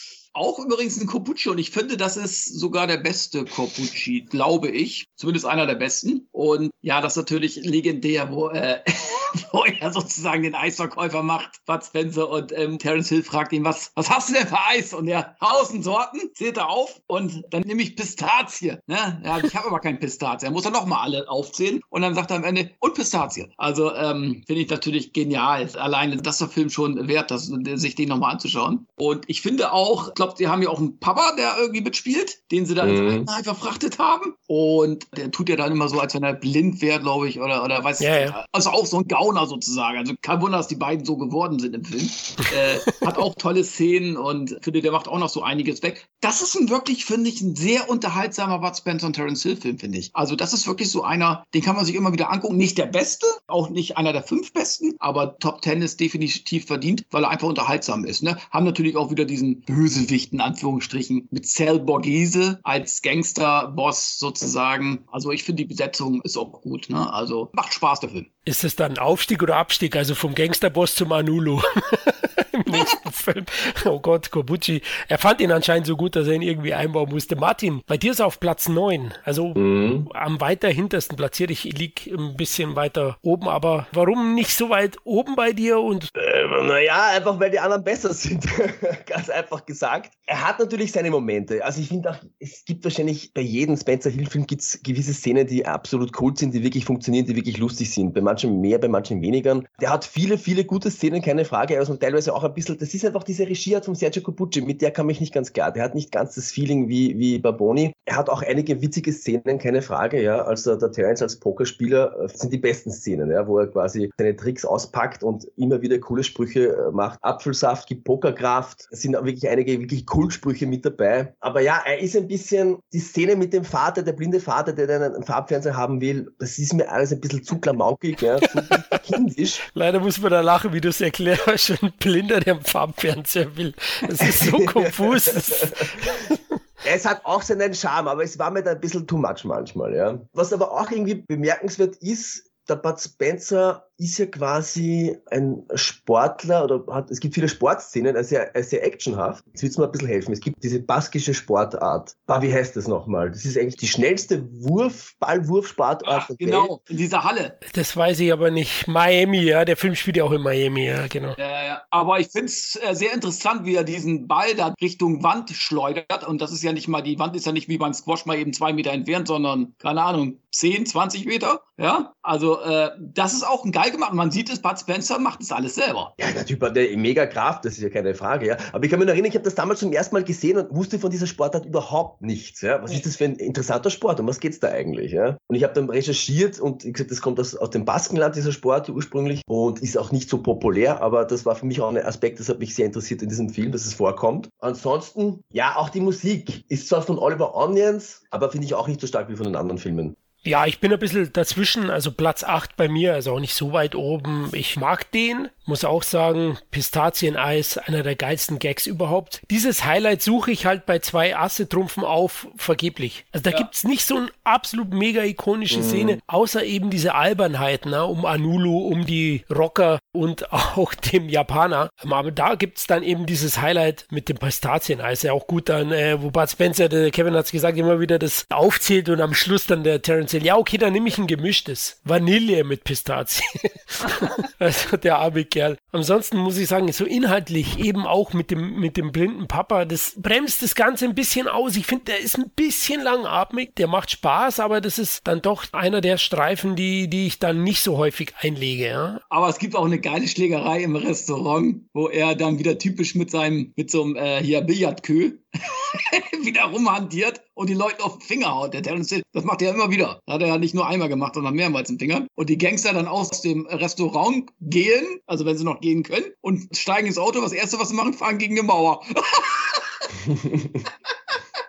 Auch übrigens ein Kopucci und ich finde, das ist sogar der beste Kopucci, glaube ich. Zumindest einer der besten. Und ja, das ist natürlich legendär, wo, äh, wo er sozusagen den Eisverkäufer macht, Bud Spencer und ähm, Terence Hill fragt ihn, was, was hast du denn für Eis? Und er, tausend Sorten, zählt er auf und dann nehme ich Pistazie. Ne? Ja, ich habe aber kein Pistazie. Er muss dann nochmal alle aufzählen und dann sagt er am Ende, und Pistazie. Also ähm, finde ich natürlich genial. Alleine das ist der Film schon wert, das, sich den nochmal anzuschauen. Und ich finde auch, glaube, sie haben ja auch einen Papa, der irgendwie mitspielt, den sie da mhm. ins Altenheim verfrachtet haben. Und der tut ja dann immer so, als wenn er blind wäre, glaube ich, oder, oder weiß ja, ja. Also auch so ein Gauner sozusagen. Also kein Wunder, dass die beiden so geworden sind im Film. äh, hat auch tolle Szenen und finde, der macht auch noch so einiges weg. Das ist ein wirklich, finde ich, ein sehr unterhaltsamer Bud Spencer und Terence Hill Film, finde ich. Also das ist wirklich so einer, den kann man sich immer wieder angucken. Nicht der beste, auch nicht einer der fünf besten, aber Top Ten ist definitiv verdient, weil er einfach unterhaltsam ist. Ne? Haben natürlich auch wieder diesen Bösewicht Bösewicht in Anführungsstrichen mit Cell Borghese als Gangsterboss sozusagen. Also ich finde die Besetzung ist auch gut. Ne? Also macht Spaß der Film. Ist es dann Aufstieg oder Abstieg? Also vom Gangsterboss zum Anulo im nächsten Film. Oh Gott, Kobuchi. Er fand ihn anscheinend so gut, dass er ihn irgendwie einbauen musste. Martin, bei dir ist er auf Platz 9. Also mhm. am weiter hintersten platziert. Ich liege ein bisschen weiter oben, aber warum nicht so weit oben bei dir? Und äh, naja, einfach weil die anderen besser sind. Ganz einfach gesagt. Er hat natürlich seine Momente. Also ich finde auch, es gibt wahrscheinlich bei jedem Spencer Hill-Film gibt's gewisse Szenen, die absolut cool sind, die wirklich funktionieren, die wirklich lustig sind. Bei manchen mehr, bei manchen weniger. Der hat viele, viele gute Szenen, keine Frage, also teilweise auch ein bisschen, das ist einfach diese Regieart von Sergio Copucci, mit der kam ich nicht ganz klar. Der hat nicht ganz das Feeling wie, wie Barboni. Er hat auch einige witzige Szenen, keine Frage, ja. Also der Terence als Pokerspieler äh, sind die besten Szenen, ja, wo er quasi seine Tricks auspackt und immer wieder coole Sprüche äh, macht. Apfelsaft gibt Pokerkraft. Es sind auch wirklich einige wirklich Kultsprüche mit dabei. Aber ja, er ist ein bisschen, die Szene mit dem Vater, der blinde Vater, der dann einen Farbfernseher haben will, das ist mir alles ein bisschen zu klamaukig, ja, so kindisch. Leider muss man da lachen, wie du es erklärst. Ein Blinder, der einen Farbfernseher will. Das ist so konfus. Es hat auch seinen Charme, aber es war mir da ein bisschen too much manchmal, ja. Was aber auch irgendwie bemerkenswert ist, der Bud Spencer ist ja quasi ein Sportler oder hat, es gibt viele Sportszenen, also sehr, sehr actionhaft. Jetzt willst du mir ein bisschen helfen. Es gibt diese baskische Sportart. Bah, wie heißt das nochmal? Das ist eigentlich die schnellste Wurf, Ballwurfsportart. Ach, genau, in dieser Halle. Das weiß ich aber nicht. Miami, ja, der Film spielt ja auch in Miami, ja, genau. Ja. Aber ich finde es äh, sehr interessant, wie er diesen Ball da Richtung Wand schleudert. Und das ist ja nicht mal, die Wand ist ja nicht wie beim Squash mal eben zwei Meter entfernt, sondern, keine Ahnung, 10, 20 Meter. Ja, also äh, das ist auch ein geil gemacht. Man sieht es, Bud Spencer macht das alles selber. Ja, der Typ hat eine mega Kraft, das ist ja keine Frage. Ja. Aber ich kann mich erinnern, ich habe das damals zum ersten Mal gesehen und wusste von dieser Sportart überhaupt nichts. Ja. Was ist das für ein interessanter Sport? Um was geht's da eigentlich? Ja? Und ich habe dann recherchiert und ich gesagt, das kommt aus, aus dem Baskenland, dieser Sport ursprünglich, und ist auch nicht so populär, aber das war für mich auch ein Aspekt, das hat mich sehr interessiert in diesem Film, dass es vorkommt. Ansonsten, ja, auch die Musik ist zwar von Oliver Onions, aber finde ich auch nicht so stark wie von den anderen Filmen. Ja, ich bin ein bisschen dazwischen, also Platz 8 bei mir, also auch nicht so weit oben. Ich mag den, muss auch sagen, Pistazieneis, einer der geilsten Gags überhaupt. Dieses Highlight suche ich halt bei zwei Asse-Trumpfen auf, vergeblich. Also da ja. gibt's nicht so eine absolut mega ikonische mhm. Szene, außer eben diese Albernheiten, ne, um Anulu, um die Rocker und auch dem Japaner. Aber da gibt's dann eben dieses Highlight mit dem Pistazieneis, ja auch gut dann, äh, wo Bud Spencer, der Kevin hat's gesagt, immer wieder das aufzählt und am Schluss dann der Terence Hill, ja okay, dann nehme ich ein gemischtes. Vanille mit Pistazien. also der arme Kerl. Ansonsten muss ich sagen, so inhaltlich eben auch mit dem, mit dem blinden Papa, das bremst das Ganze ein bisschen aus. Ich finde, der ist ein bisschen langatmig, der macht Spaß, aber das ist dann doch einer der Streifen, die, die ich dann nicht so häufig einlege. Ja? Aber es gibt auch eine geile Schlägerei im Restaurant, wo er dann wieder typisch mit seinem, mit so einem äh, hier Billardkö wieder rumhantiert und die Leute auf den Finger haut. Der Terence Hill, das macht er immer wieder. Das hat er ja nicht nur einmal gemacht, sondern mehrmals im Finger. Und die Gangster dann aus dem Restaurant gehen, also wenn sie noch gehen können, und steigen ins Auto. Das erste, was sie machen, fahren gegen eine Mauer.